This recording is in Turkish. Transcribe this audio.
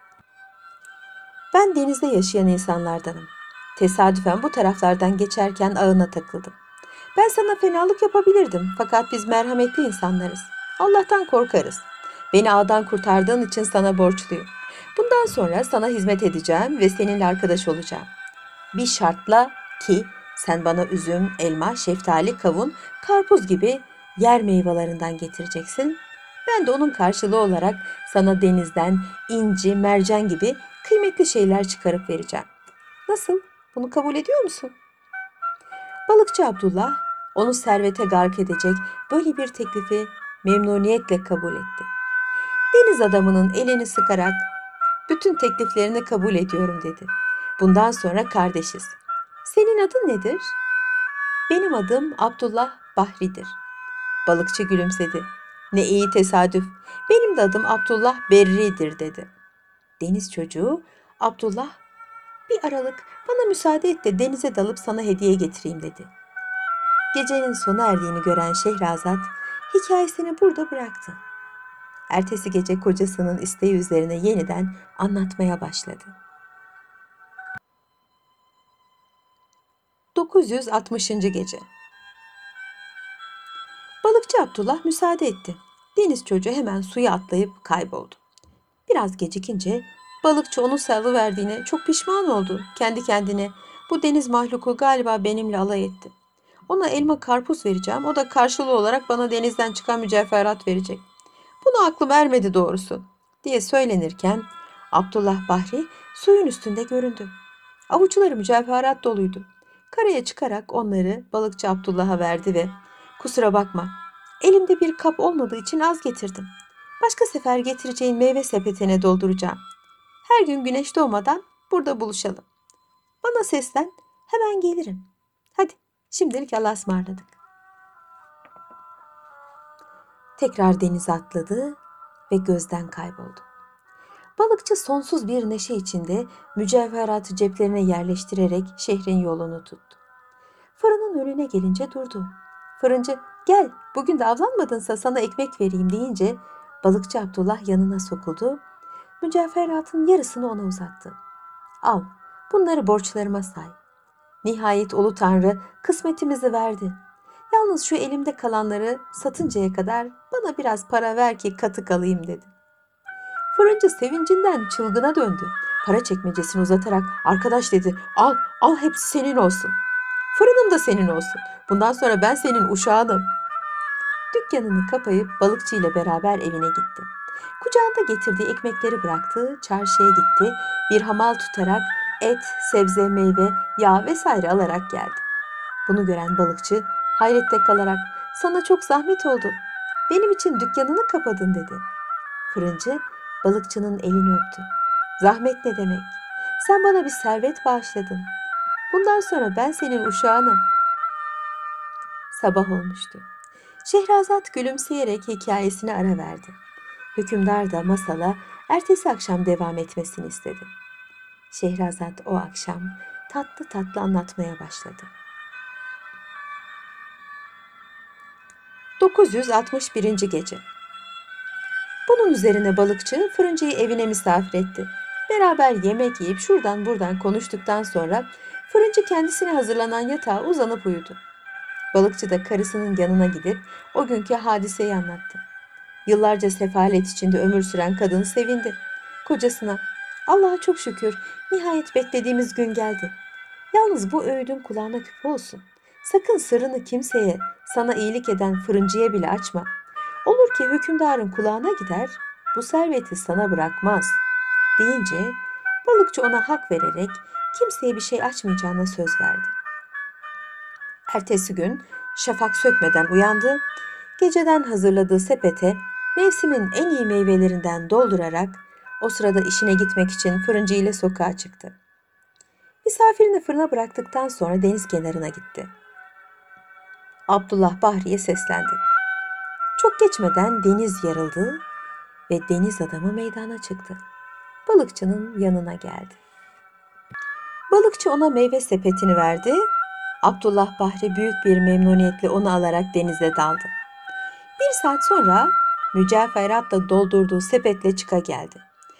Ben denizde yaşayan insanlardanım. Tesadüfen bu taraflardan geçerken ağına takıldım. Ben sana fenalık yapabilirdim fakat biz merhametli insanlarız. Allah'tan korkarız. Beni ağdan kurtardığın için sana borçluyum. Bundan sonra sana hizmet edeceğim ve seninle arkadaş olacağım. Bir şartla ki sen bana üzüm, elma, şeftali, kavun, karpuz gibi yer meyvelerinden getireceksin. Ben de onun karşılığı olarak sana denizden inci, mercan gibi kıymetli şeyler çıkarıp vereceğim. Nasıl? Bunu kabul ediyor musun? Balıkçı Abdullah onu servete gark edecek böyle bir teklifi memnuniyetle kabul etti. Deniz adamının elini sıkarak bütün tekliflerini kabul ediyorum dedi. Bundan sonra kardeşiz. Senin adın nedir? Benim adım Abdullah Bahri'dir. Balıkçı gülümsedi. Ne iyi tesadüf. Benim de adım Abdullah Berri'dir dedi. Deniz çocuğu Abdullah bir aralık bana müsaade et de denize dalıp sana hediye getireyim dedi. Gecenin sona erdiğini gören Şehrazat hikayesini burada bıraktı. Ertesi gece kocasının isteği üzerine yeniden anlatmaya başladı. 960. Gece Balıkçı Abdullah müsaade etti. Deniz çocuğu hemen suya atlayıp kayboldu. Biraz gecikince balıkçı onu verdiğine çok pişman oldu. Kendi kendine bu deniz mahluku galiba benimle alay etti. Ona elma karpuz vereceğim. O da karşılığı olarak bana denizden çıkan mücevherat verecek. Bunu aklım ermedi doğrusu diye söylenirken Abdullah Bahri suyun üstünde göründü. Avuçları mücevherat doluydu. Karaya çıkarak onları balıkçı Abdullah'a verdi ve ''Kusura bakma, elimde bir kap olmadığı için az getirdim. Başka sefer getireceğin meyve sepetine dolduracağım. Her gün güneş doğmadan burada buluşalım. Bana seslen, hemen gelirim. Hadi, şimdilik Allah'a ısmarladık.'' Tekrar denize atladı ve gözden kayboldu. Balıkçı sonsuz bir neşe içinde mücevheratı ceplerine yerleştirerek şehrin yolunu tuttu. Fırının önüne gelince durdu. Fırıncı gel bugün de avlanmadınsa sana ekmek vereyim deyince balıkçı Abdullah yanına sokuldu. Mücevheratın yarısını ona uzattı. Al bunları borçlarıma say. Nihayet Ulu Tanrı kısmetimizi verdi. Yalnız şu elimde kalanları satıncaya kadar bana biraz para ver ki katık alayım dedi. Fırıncı sevincinden çılgına döndü. Para çekmecesini uzatarak arkadaş dedi al al hepsi senin olsun. Fırınım da senin olsun. Bundan sonra ben senin uşağınım. Dükkanını kapayıp balıkçı ile beraber evine gitti. Kucağında getirdiği ekmekleri bıraktı, çarşıya gitti, bir hamal tutarak et, sebze, meyve, yağ vesaire alarak geldi. Bunu gören balıkçı hayrette kalarak sana çok zahmet oldu. Benim için dükkanını kapadın dedi. Fırıncı balıkçının elini öptü. Zahmet ne demek? Sen bana bir servet bağışladın. Bundan sonra ben senin uşağınım. Sabah olmuştu. Şehrazat gülümseyerek hikayesine ara verdi. Hükümdar da masala ertesi akşam devam etmesini istedi. Şehrazat o akşam tatlı tatlı anlatmaya başladı. 961. gece. Bunun üzerine balıkçı fırıncıyı evine misafir etti. Beraber yemek yiyip şuradan buradan konuştuktan sonra fırıncı kendisine hazırlanan yatağa uzanıp uyudu. Balıkçı da karısının yanına gidip o günkü hadiseyi anlattı. Yıllarca sefalet içinde ömür süren kadın sevindi. Kocasına Allah'a çok şükür nihayet beklediğimiz gün geldi. Yalnız bu öğüdün kulağına küpe olsun. Sakın sırrını kimseye, sana iyilik eden fırıncıya bile açma. Olur ki hükümdarın kulağına gider, bu serveti sana bırakmaz. Deyince balıkçı ona hak vererek kimseye bir şey açmayacağına söz verdi. Ertesi gün şafak sökmeden uyandı, geceden hazırladığı sepete mevsimin en iyi meyvelerinden doldurarak o sırada işine gitmek için fırıncı ile sokağa çıktı. Misafirini fırına bıraktıktan sonra deniz kenarına gitti. Abdullah Bahri'ye seslendi. Çok geçmeden deniz yarıldı ve deniz adamı meydana çıktı. Balıkçının yanına geldi. Balıkçı ona meyve sepetini verdi. Abdullah Bahri büyük bir memnuniyetle onu alarak denize daldı. Bir saat sonra mücevheratla doldurduğu sepetle çıka geldi.